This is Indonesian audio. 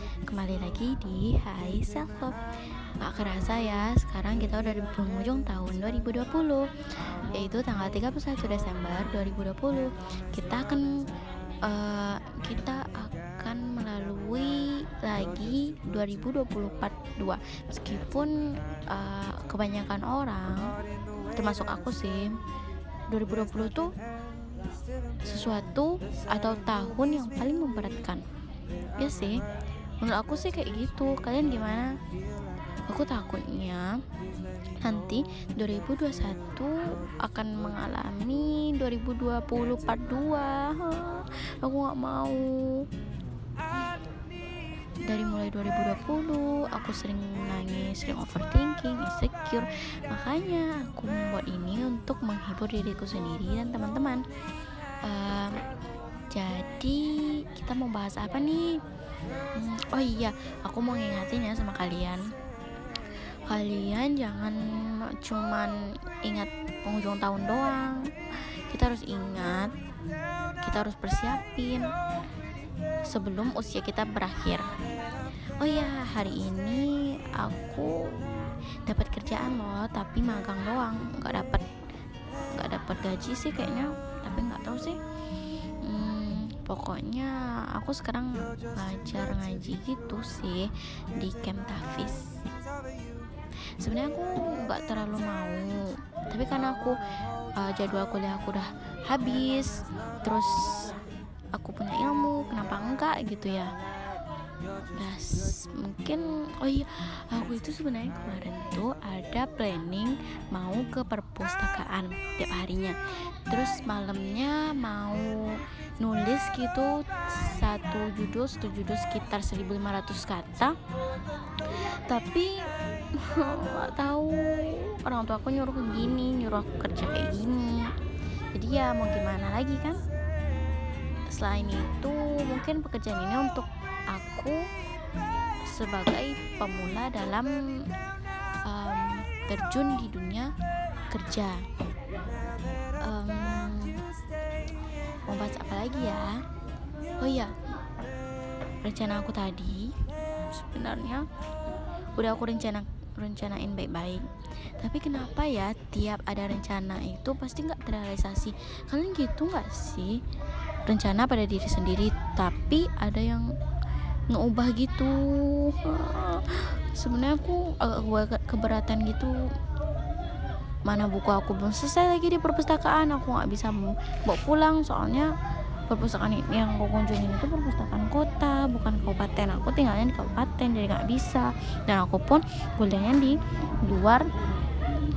Kembali lagi di Hai Self Love. Gak kerasa ya, sekarang kita udah di penghujung tahun 2020 Yaitu tanggal 31 Desember 2020 Kita akan uh, Kita akan melalui lagi 2024 2 Meskipun uh, kebanyakan orang Termasuk aku sih 2020 tuh sesuatu atau tahun yang paling memberatkan. Ya sih menurut aku sih kayak gitu. Kalian gimana? Aku takutnya nanti 2021 akan mengalami 2020 part 2 aku gak mau. Dari mulai 2020 aku sering nangis, sering overthinking, insecure. Makanya aku membuat ini untuk menghibur diriku sendiri dan teman-teman um, jadi kita mau bahas apa nih? Hmm, oh iya aku mau ngingatin ya sama kalian. Kalian jangan cuman ingat penghujung tahun doang. Kita harus ingat kita harus persiapin sebelum usia kita berakhir. Oh ya hari ini aku dapat kerjaan loh tapi magang doang. Nggak dapat nggak dapat gaji sih kayaknya tapi nggak tahu sih. Hmm, pokoknya aku sekarang ngajar ngaji gitu sih di camp Tafis sebenarnya aku nggak terlalu mau tapi karena aku uh, jadwal kuliah aku udah habis terus aku punya ilmu kenapa enggak gitu ya Das, mungkin oh iya aku itu sebenarnya kemarin tuh ada planning mau ke perpustakaan tiap harinya. Terus malamnya mau nulis gitu satu judul satu judul sekitar 1500 kata. Tapi nggak tahu orang tua aku nyuruh gini nyuruh aku kerja kayak gini. Jadi ya mau gimana lagi kan? Selain itu mungkin pekerjaan ini untuk sebagai pemula dalam um, terjun di dunia kerja. Um, mau bahas apa lagi ya? Oh iya rencana aku tadi sebenarnya udah aku rencana rencanain baik-baik. Tapi kenapa ya tiap ada rencana itu pasti nggak terrealisasi? Kalian gitu nggak sih rencana pada diri sendiri? Tapi ada yang ngeubah gitu. Sebenarnya aku agak keberatan gitu. Mana buku aku belum selesai lagi di perpustakaan aku nggak bisa bawa pulang. Soalnya perpustakaan yang aku kunjungin itu perpustakaan kota bukan kabupaten. Aku tinggalnya di kabupaten jadi nggak bisa. Dan aku pun kuliahnya di luar